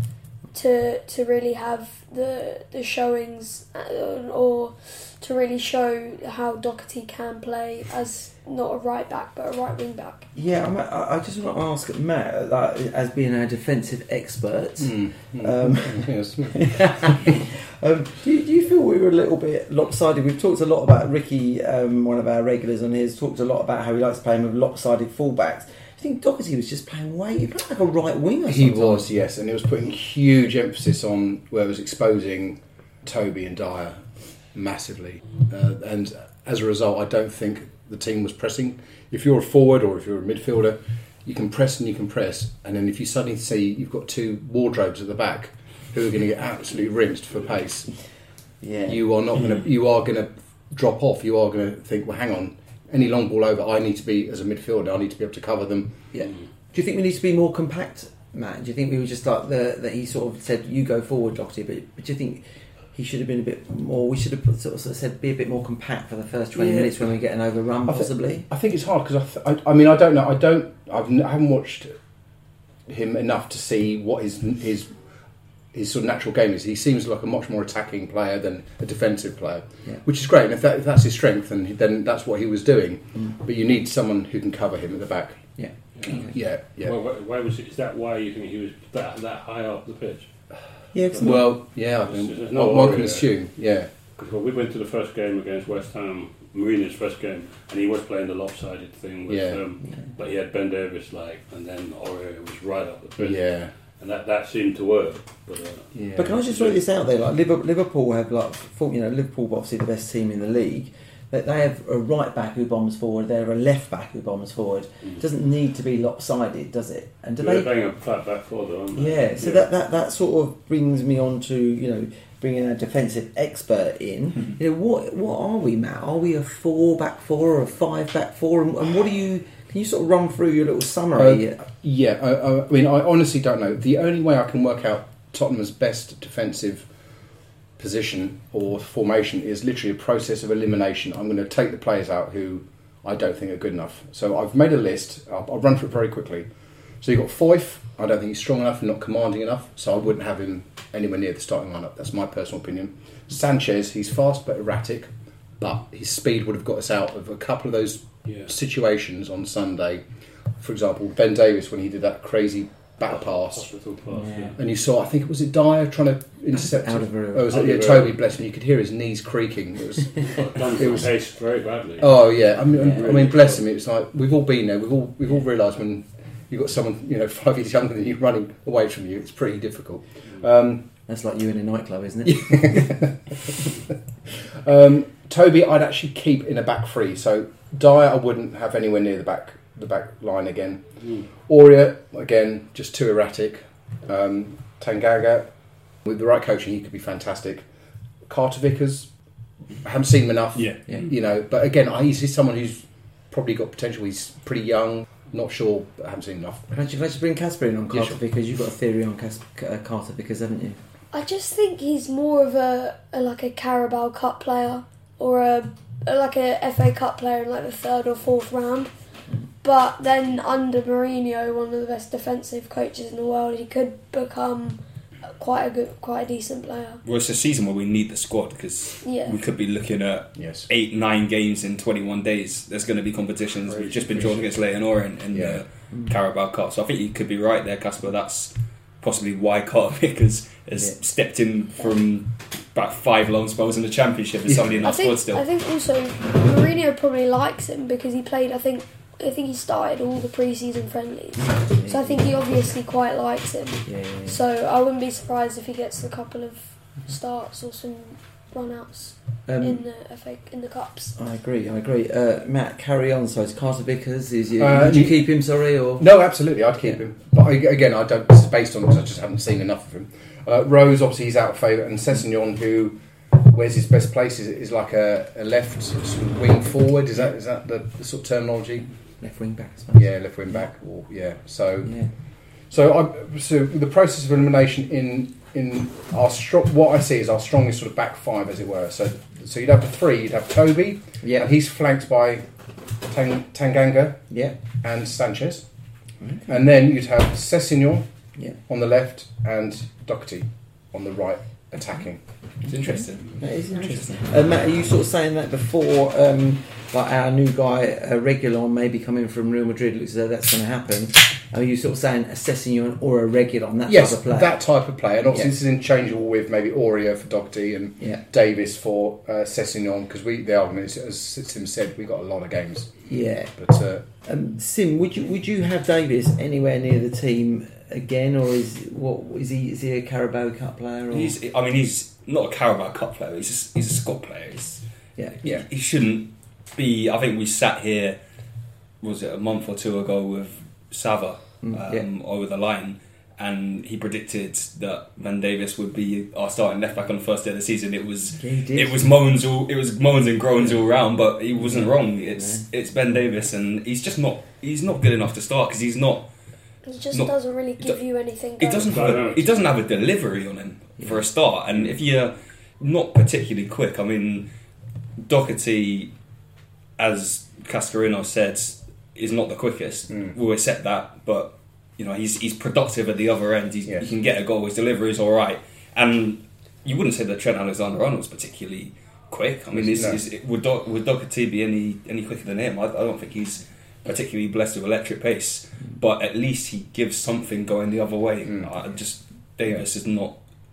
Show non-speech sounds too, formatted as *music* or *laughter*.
to to really have the the showings uh, or to really show how Doherty can play as not a right back but a right wing back. Yeah, I'm, I, I just want to ask Matt, like, as being our defensive expert. Mm, Um, *laughs* yes. um, do, you, do you feel we were a little bit lopsided? We've talked a lot about Ricky, um, one of our regulars on here, has talked a lot about how he likes playing with lopsided fullbacks. Do you think Doherty was just playing way? He played like a right winger. He sometimes. was, yes, and it was putting huge emphasis on where it was exposing Toby and Dyer massively. Uh, and as a result, I don't think the team was pressing. If you're a forward or if you're a midfielder, you can press and you can press. And then if you suddenly see you've got two wardrobes at the back who are going to get absolutely rinsed for pace, Yeah. you are not going to, you are going to drop off. You are going to think, well, hang on, any long ball over, I need to be, as a midfielder, I need to be able to cover them. Yeah. Do you think we need to be more compact, Matt? Do you think we were just like the that he sort of said, "You go forward, Doherty," but, but do you think he should have been a bit more? We should have put, sort of sort of said, "Be a bit more compact for the first twenty Yeah. minutes when we get an overrun, I thi- possibly." I think it's hard because I, th- I, I mean, I don't know. I don't. I've, n- I haven't watched him enough to see what his his his sort of natural game is. He seems like a much more attacking player than a defensive player, Yeah. which is great. And if, that, if that's his strength, then, then that's what he was doing. Mm. But you need someone who can cover him at the back. Yeah. Yeah, yeah. Why, why, why was it, is that why you think he was that that high up the pitch? Yeah, 'cause- Well, yeah, I mean, There's no one one worry can there. assume. Yeah, Because when we went to the first game against West Ham, Mourinho's first game, and he was playing the lopsided thing with Yeah. um, but he had Ben Davis like, and then Aurier was right up the pitch, yeah, and that, that seemed to work. But, uh, yeah. But can I just throw this out there? Like Liver- Liverpool have like, four- you know, Liverpool obviously the best team in the league. That they have a right back who bombs forward. They have a left back who bombs forward. Doesn't need to be lopsided, does it? And do they're Mm. they? playing a flat back four, though, aren't they? Yeah. So That, that that sort of brings me on to you know bringing a defensive expert in. You know what what are we, Matt? Are we a four back four or a five back four? And, and what do you? Can you sort of run through your little summary? Yeah, I- I, I mean, I honestly don't know. The only way I can work out Tottenham's best defensive position or formation is literally a process of elimination. I'm going to take the players out who I don't think are good enough. So I've made a list. I'll, I'll run through it very quickly. So you've got Foyth. I don't think he's strong enough and not commanding enough, so I wouldn't have him anywhere near the starting lineup. That's my personal opinion. Sanchez, he's fast but erratic, but his speed would have got us out of a couple of those Yeah. situations on Sunday. For example, Ben Davis when he did that crazy back pass, Hospital pass. Yeah. Yeah. and you saw I think it was it Dyer trying to intercept. Out it? of a Oh, was it, yeah, Alderweireld. Toby, bless him. You could hear his knees creaking. It was, *laughs* Done it It was- was paced very badly. oh yeah, I mean, I Yeah. mean, bless him. It was like we've all been there. We've all we've all realised when you've got someone you know *laughs* five years younger than you running away from you, it's pretty difficult. Um, That's like you in a nightclub, isn't it? um, Toby, I'd actually keep in a back three. So Dyer, I wouldn't have anywhere near the back the back line again. Mm. Aurea, again, just too erratic. Um, Tangaga, with the right coaching, he could be fantastic. Carter Vickers, I haven't seen him enough. Yeah. Yeah. You know, but again, I- he's, he's someone who's probably got potential. He's pretty young, not sure, but I haven't seen enough. Can I just, can I just bring Casper in on Yeah, Carter sure. because you've got a theory on Cas- uh, Carter because haven't you? I just think he's more of a, a like a Carabao Cup player or a, a like a FA Cup player in like the third or fourth round. But then under Mourinho, one of the best defensive coaches in the world, he could become quite a good, quite a decent player. Well, it's a season where we need the squad because Yeah. we could be looking at Yes. eight, nine games in 21 days. There's going to be competitions. We've just been drawn against Leonora in, in Yeah. the Carabao Cup. So I think you could be right there, Casper. That's possibly why Carter Vickers *laughs* has Yeah. stepped in from about five long spells in the Championship and somebody in I our squad think still. I think also Mourinho probably likes him because he played. I think I think he started all the preseason friendlies, so I think he obviously quite likes him. Yeah, yeah, yeah. So I wouldn't be surprised if he gets a couple of starts or some run-outs in Um, the FA in the cups. I agree. I agree. Uh, Matt, carry on. So it's Carter Vickers. Is you? Uh, would you you- keep him? Sorry, or No, absolutely, I'd keep him. But I, again, I don't. This is based on because I just haven't seen enough of him. Uh, Rose, obviously, he's out of favour, and Cessignon, who where's his best place is, is like a, a left sort of wing forward. Is that is that the, the sort of terminology? left wing back? I suppose. Yeah, left wing back. Or yeah, so Yeah. so I so the process of elimination in in our stro- what I see is our strongest sort of back five, as it were. So so you'd have the three. You'd have Toby, Yeah. and he's flanked by Tang- Tanganga Yeah. and Sanchez, and then you'd have Cessignon Yeah. on the left and Doherty on the right attacking. It's interesting. That is interesting. Uh, Matt, are you sort of saying that before? Um, like our new guy, uh, Regulon, maybe coming from Real Madrid. Looks as though that's going to happen. Are you sort of saying assessing you an or a Regulon? That yes, type of player. that type of player. And obviously, Yeah. this is interchangeable with maybe Aurea for Doherty and Yeah. Davis for uh, Cessignon because we the argument is, as Sim said, we got a lot of games, Yeah. but. Uh, Um, Sim, would you would you have Davis anywhere near the team again, or is what is he is he a Carabao Cup player? Or? He's, I mean, he's not a Carabao Cup player. He's a, he's a squad player. He's, Yeah. Yeah. He shouldn't be. I think we sat here, was it a month or two ago with Sava Mm, um, over the line, and he predicted that Van Davis would be our starting left back on the first day of the season. It was Yeah, he did. it was moans all it was moans and groans all round, but he wasn't wrong. It's it's Ben Davis, and he's just not he's not good enough to start because he's not He just No, doesn't really it give do- you anything. it going. doesn't have a, it doesn't have a delivery on him for a start, and if you're not particularly quick, I mean, Doherty, as Cascarino said, is not the quickest. Mm. We'll accept that, but you know he's he's productive at the other end. He's, Yeah. He can get a goal. His delivery is all right, and you wouldn't say that Trent Alexander-Arnold's particularly quick. I mean, is, No. is, would Do- would Doherty be any any quicker than him? I, I don't think he's particularly blessed with electric pace, but at least he gives something going the other way. Mm. I just Davis is not